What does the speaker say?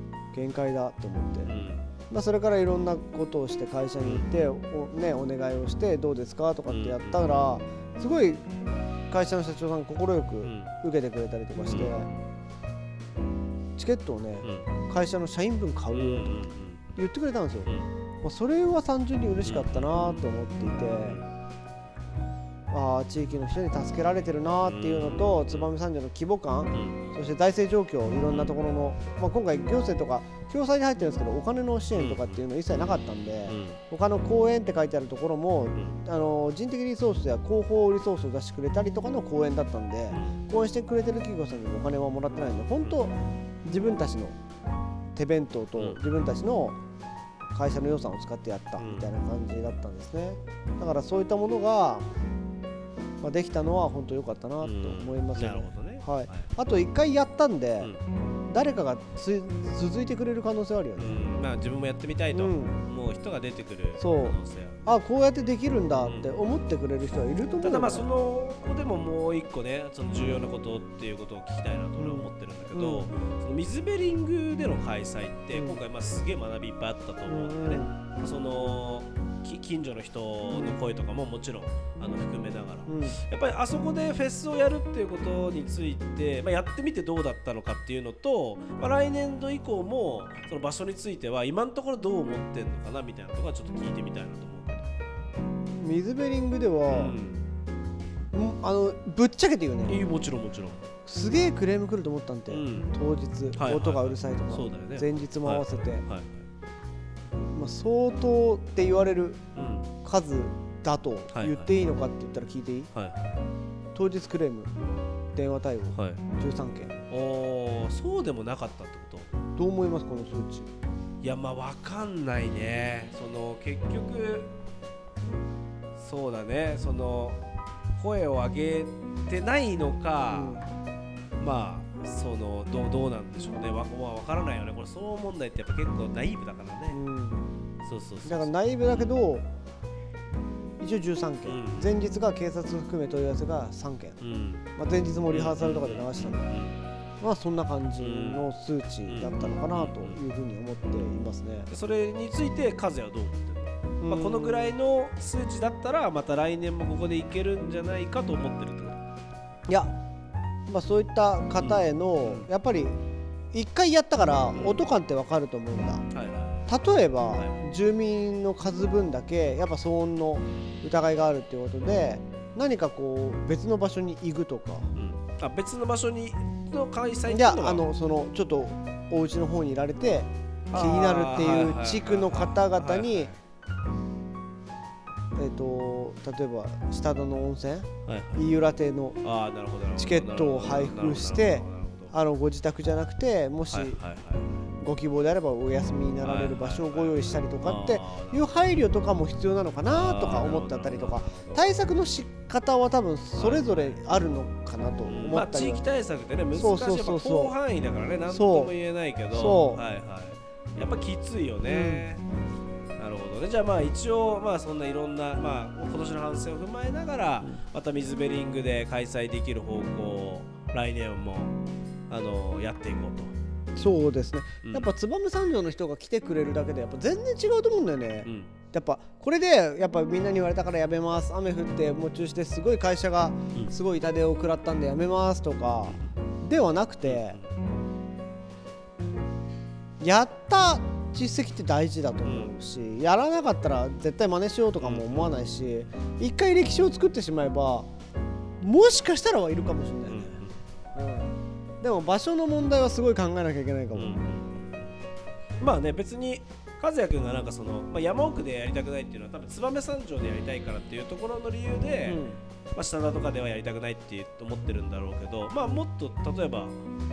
限界だと思って、うん。まあ、それからいろんなことをして会社に行ってお,、ね、お願いをしてどうですかとかってやったらすごい会社の社長さん快くうん。受けてくれたりとかして、チケットをねうん。会社の社員分買うよとん言ってくれたんですよ、うん。まあ、それは単純に嬉しかったなと思っていて。ああ地域の人に助けられてるなっていうのと燕三条の規模感うん。そして財政状況いろんなところの、まあ、今回行政とか共済に入ってるんですけどお金の支援とかっていうのは一切なかったんでうん。他の公園って書いてあるところもうん。あの人的リソースや広報リソースを出してくれたりとかの公園だったんで応援してくれてる企業さんにもお金はもらってないんで本当自分たちの手弁当とうん。自分たちの会社の予算を使ってやったうん。みたいな感じだったんですね。だからそういったものが、まあ、できたのは本当良かったなと思いますね。るほどねはい。あと1回やったんで、うん。誰かがつ続いてくれる可能性はあるようね、ん。まあ自分もやってみたいとうん。思う人が出てくる可能性ある。あこうやってできるんだって思ってくれる人はいると思うよただまあそのここでももう一個ねその重要なことっていうことを聞きたいなと俺は思ってるんだけど、うん。その水ベリングでの開催ってうん。今回まあすげえ学びいっぱいあったと思うんだよね、そのき近所の人の声とかももちろんあの含めながら、うん。やっぱりあそこでフェスをやるっていうことについて、まあ、やってみてどうだったのかっていうのと、まあ、来年度以降もその場所については今のところどう思ってんのかなみたいなところはちょっと聞いてみたいなと思うけど。水ベリングでは、うん。うんあのぶっちゃけて言うね。いいもちろんもちろん。すげえクレーム来ると思ったんで、うん。当日、はいはい音がうるさいとか、ね。前日も合わせて、はい。まあ、相当って言われるうん。数だとはい言っていいのかって言ったら聞いていい、はい。当日クレーム電話対応はい。13件。おーそうでもなかったってこと？どう思います？この数値。いやまあわかんないね。その結局そうだね。その声を上げてないのか、まあそのどうどうなんでしょうね。わ、まあ、分からないよね。これ騒音問題ってやっぱ結構ナイーブだからね、うん。そうそうそうだから内部だけど一応13件、うん。前日が警察含め問い合わせが3件、うん。まあ、前日もリハーサルとかで流したんで、うん。まあそんな感じの数値だったのかなというふうに思っていますね。でそれについて和也はどう思ってるの、まあ、このぐらいいの数値だったらまた来年もここでいけるんじゃないかと思ってるってこいや、まあ、そういった方への、やっぱり一回やったからうん。音感ってわかると思うんだ。例えば、は住民の数分だけやっぱ騒音の疑いがあるっていうことで何かこう別の場所に行くとか。い、うん、あ別の場所にの開催いやあのそのちょっとお家の方にいられて気になるっていう地区の方々にえっと例えば下田の温泉？飯浦亭のチケットを配布してあのご自宅じゃなくてもしご希望であればお休みになられる場所をご用意したりとかっていう配慮とかも必要なのかなとか思ってたりとか。対策の仕方は多分それぞれあるのかなと思まあったりは。地域対策ってね難しいそうそうやっぱそう。そう広範囲だからね何とも言えないけど。やっぱきついよね、なるほどね。じゃあまあ一応まあそんないろんなまあ今年の反省を踏まえながら、また水ベリングで開催できる方向を来年もあのやっていこうと。そうですね。うん。やっぱ燕三条の人が来てくれるだけでやっぱ全然違うと思うんだよね。うん。やっぱこれでやっぱみんなに言われたからやめます。雨降ってもう中止ですごい会社がうん。すごい痛手を食らったんでやめます。とかではなくてやった実績って大事だと思うし、やらなかったら絶対真似しようとかも思わないし、一回歴史を作ってしまえばもしかしたらはいるかもしれない。ね、うんでも場所の問題はすごい考えなきゃいけないかも、うんまあね別に和也君がなんかその、まあ、山奥でやりたくないっていうのは多分燕三条でやりたいからっていうところの理由で、まあ、下田とかではやりたくないって思ってるんだろうけど、まあ、もっと例えば